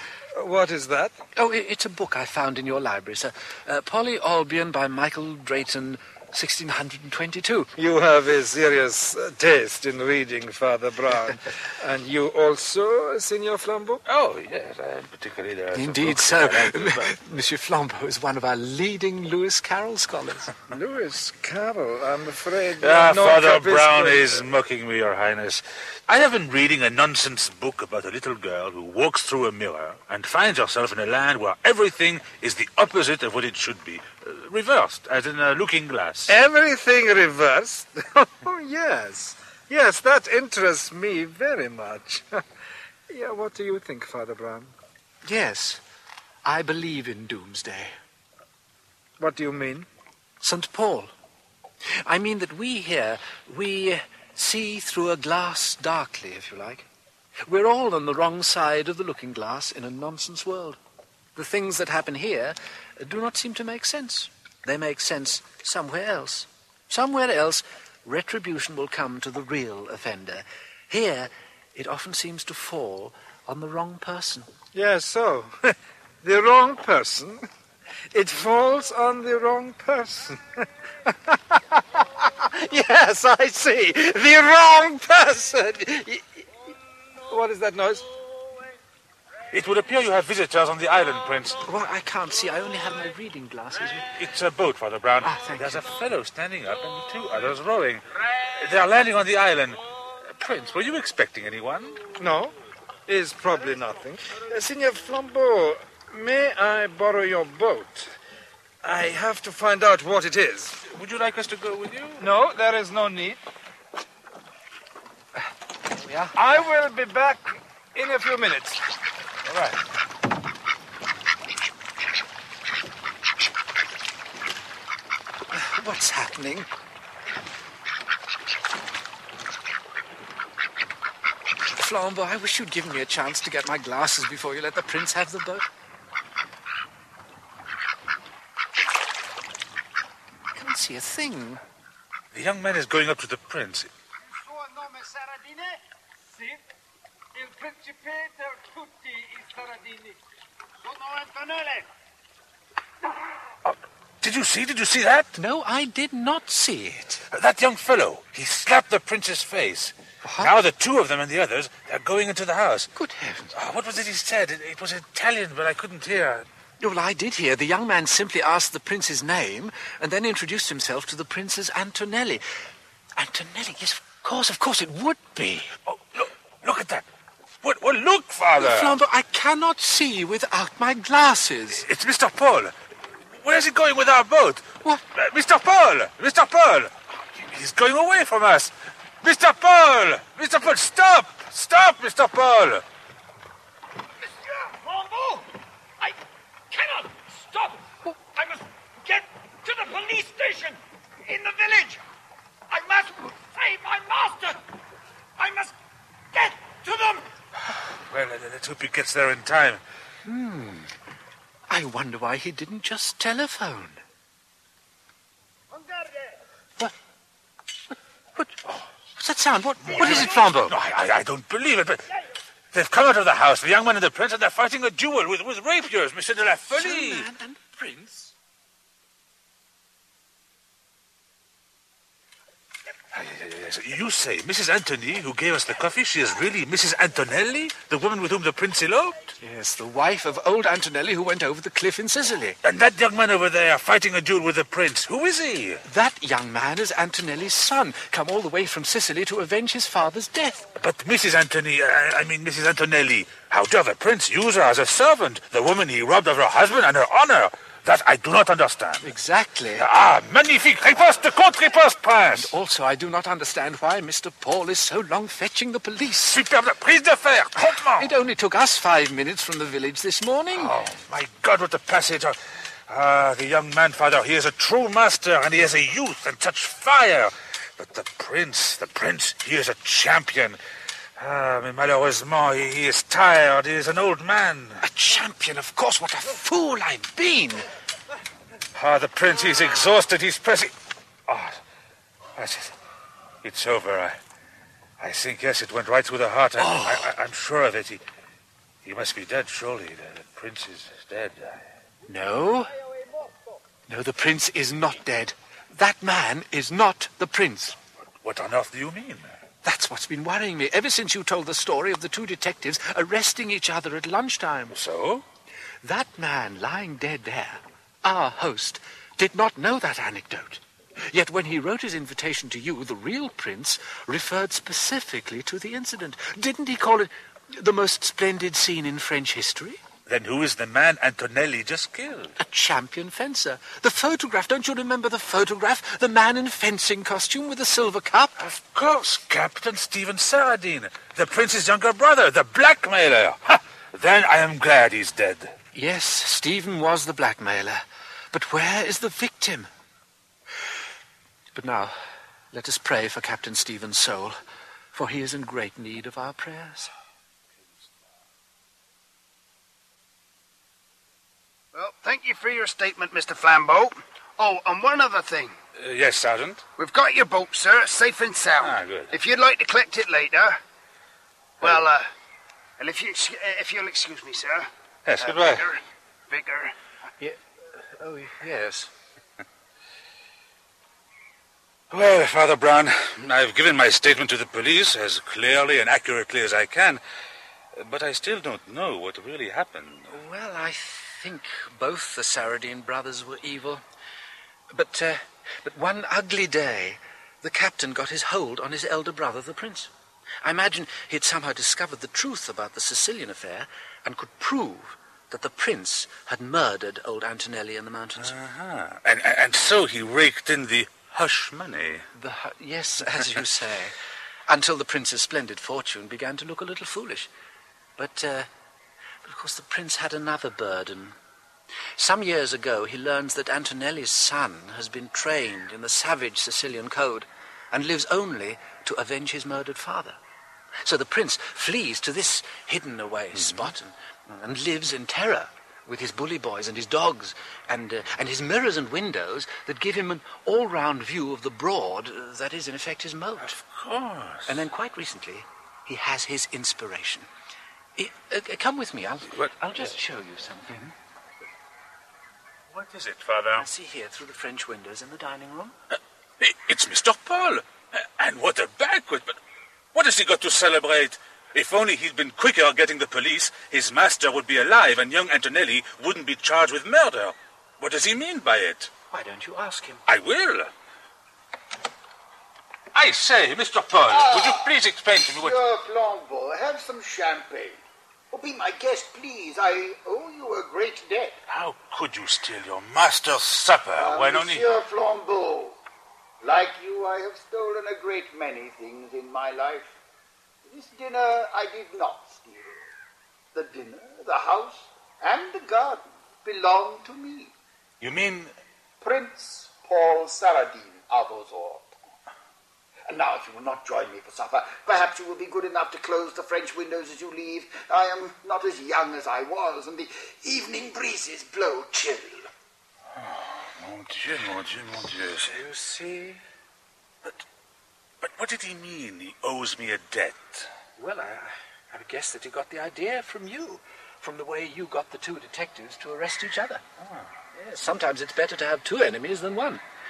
What is that? Oh, it's a book I found in your library, sir. Uh, Poly-Olbion by Michael Drayton, 1622. You have a serious uh, taste in reading, Father Brown. and you also, Signor Flambeau? Oh, yes, and particularly there Indeed so. like about- Monsieur Flambeau is one of our leading Lewis Carroll scholars. Lewis Carroll, I'm afraid. Ah, Father. Brown is mocking me, Your Highness. I have been reading a nonsense book about a little girl who walks through a mirror and finds herself in a land where everything is the opposite of what it should be. Uh, reversed, as in a looking glass. Everything reversed? oh, yes. Yes, that interests me very much. yeah, what do you think, Father Brown? Yes, I believe in doomsday. What do you mean? St. Paul. I mean that we here, we see through a glass darkly, if you like. We're all on the wrong side of the looking glass in a nonsense world. The things that happen here do not seem to make sense. They make sense somewhere else. Somewhere else, retribution will come to the real offender. Here, it often seems to fall on the wrong person. Yes, so. the wrong person. It falls on the wrong person. yes, I see. The wrong person. What is that noise? It would appear you have visitors on the island, Prince. Well, I can't see. I only have my reading glasses. It's a boat, Father Brown. Ah, thank There's you. a fellow standing up and two others rowing. They are landing on the island. Prince, were you expecting anyone? No, is probably nothing. Uh, Signor Flambeau, may I borrow your boat? I have to find out what it is. Would you like us to go with you? No, there is no need. we are. I will be back in a few minutes. All right. What's happening? Flambeau, I wish you'd given me a chance to get my glasses before you let the prince have the boat. I can't see a thing. The young man is going up to the prince. Il principe per tutti i Saradini. Sono Antonelli. Oh, did you see? Did you see that? No, I did not see it. That young fellow. He slapped the prince's face. Now the two of them and the others are going into the house. Good heavens. Oh, what was it he said? It, it was Italian, but I couldn't hear. Well, I did hear. The young man simply asked the prince's name and then introduced himself to the Princess Antonelli. Antonelli? Yes, of course, of course it would be. Oh, look, look at that. What, what, look, Father. Flambeau, I cannot see without my glasses. It's Mr. Paul. Where's he going with our boat? What? Uh, Mr. Paul! Mr. Paul! He's going away from us. Mr. Paul! Mr. Paul, stop! Stop, Mr. Paul! Monsieur Flambeau! I cannot stop! I must get to the police station in the village! I must save my master! I must get to them! Well, let's hope he gets there in time. Hmm. I wonder why he didn't just telephone. What? What? what what's that sound? What? What is it, Flambeau? No, I, I, I don't believe it, but they've come out of the house, the young man and the prince, and they're fighting a duel with, with rapiers, Monsieur de la Folie. Man and prince? You say Mrs. Anthony, who gave us the coffee, she is really Mrs. Antonelli, the woman with whom the prince eloped? Yes, the wife of old Antonelli who went over the cliff in Sicily. And that young man over there fighting a duel with the prince, who is he? That young man is Antonelli's son, come all the way from Sicily to avenge his father's death. But Mrs. Anthony, uh, I mean Mrs. Antonelli, how dare the prince use her as a servant, the woman he robbed of her husband and her honor? That I do not understand. Exactly. Ah, magnifique! Riposte contre riposte, prince! Also, I do not understand why Mr. Paul is so long fetching the police. Superbe prise de fer, promptement! It only took us five minutes from the village this morning. Oh, my God, what a passage! Ah, the young man, father, he is a true master, and he has a youth and such fire. But the prince, the prince, he is a champion. Ah, mais malheureusement, he, is tired. He is an old man. A champion, of course. What a fool I've been. Ah, the prince, he's exhausted. He's pressing. Ah, it. It's over. I, I think, yes, it went right through the heart. I, I, I, am sure of it. He, he must be dead, surely. The, the prince is dead. No. No, the prince is not dead. That man is not the prince. What on earth do you mean? That's what's been worrying me ever since you told the story of the two detectives arresting each other at lunchtime. So? That man lying dead there, our host, did not know that anecdote. Yet when he wrote his invitation to you, the real prince referred specifically to the incident. Didn't he call it the most splendid scene in French history? Then who is the man Antonelli just killed? A champion fencer. The photograph, don't you remember the photograph? The man in fencing costume with the silver cup? Of course, Captain Stephen Saradine, the prince's younger brother, the blackmailer. Ha! Then I am glad he's dead. Yes, Stephen was the blackmailer. But where is the victim? But now, let us pray for Captain Stephen's soul, for he is in great need of our prayers. Well, thank you for your statement, Mr. Flambeau. Oh, and one other thing. Uh, yes, Sergeant. We've got your boat, sir, safe and sound. Ah, good. If you'd like to collect it later. Well, uh, well, if you uh, if you'll excuse me, sir. Yes, Uh, goodbye. Vicar, Vicar. Yeah. Oh, yes. Well, Father Brown, I've given my statement to the police as clearly and accurately as I can, but I still don't know what really happened. Well, I think both the Saradine brothers were evil. But, uh, but one ugly day, the captain got his hold on his elder brother, the prince. I imagine he had somehow discovered the truth about the Sicilian affair and could prove that the prince had murdered old Antonelli in the mountains. Uh-huh. And, and, so he raked in the hush money. The hu- yes, as you say, until the prince's splendid fortune began to look a little foolish. But, uh, but of course, the prince had another burden. Some years ago, he learns that Antonelli's son has been trained in the savage Sicilian code and lives only to avenge his murdered father. So the prince flees to this hidden away spot and, and lives in terror with his bully boys and his dogs and, uh, and his mirrors and windows that give him an all round view of the broad uh, that is, in effect, his moat. Of course. And then, quite recently, he has his inspiration. I- uh, uh, come with me. I'll, What? I'll just show you something. What is it, Father? I see here through the French windows in the dining room. I- It's Mr. Paul. And what a banquet. But what has he got to celebrate? If only he'd been quicker getting the police, his master would be alive and young Antonelli wouldn't be charged with murder. What does he mean by it? Why don't you ask him? I will. I say, Mr. Paul, would you please explain to me what... Monsieur Flambeau, have some champagne. Oh, be my guest, please. I owe you a great debt. How could you steal your master's supper Ah, when only... Monsieur Flambeau, like you, I have stolen a great many things in my life. This dinner I did not steal. The dinner, the house, and the garden belong to me. You mean... Prince Paul Saradine of Ozort. And now, if you will not join me for supper, perhaps you will be good enough to close the French windows as you leave. I am not as young as I was, and the evening breezes blow chill. Oh, mon Dieu, mon Dieu, mon Dieu. You see? But, but what did he mean, he owes me a debt? Well, I, I would guess that he got the idea from you, from the way you got the two detectives to arrest each other. Ah. Yes, sometimes it's better to have two enemies than one.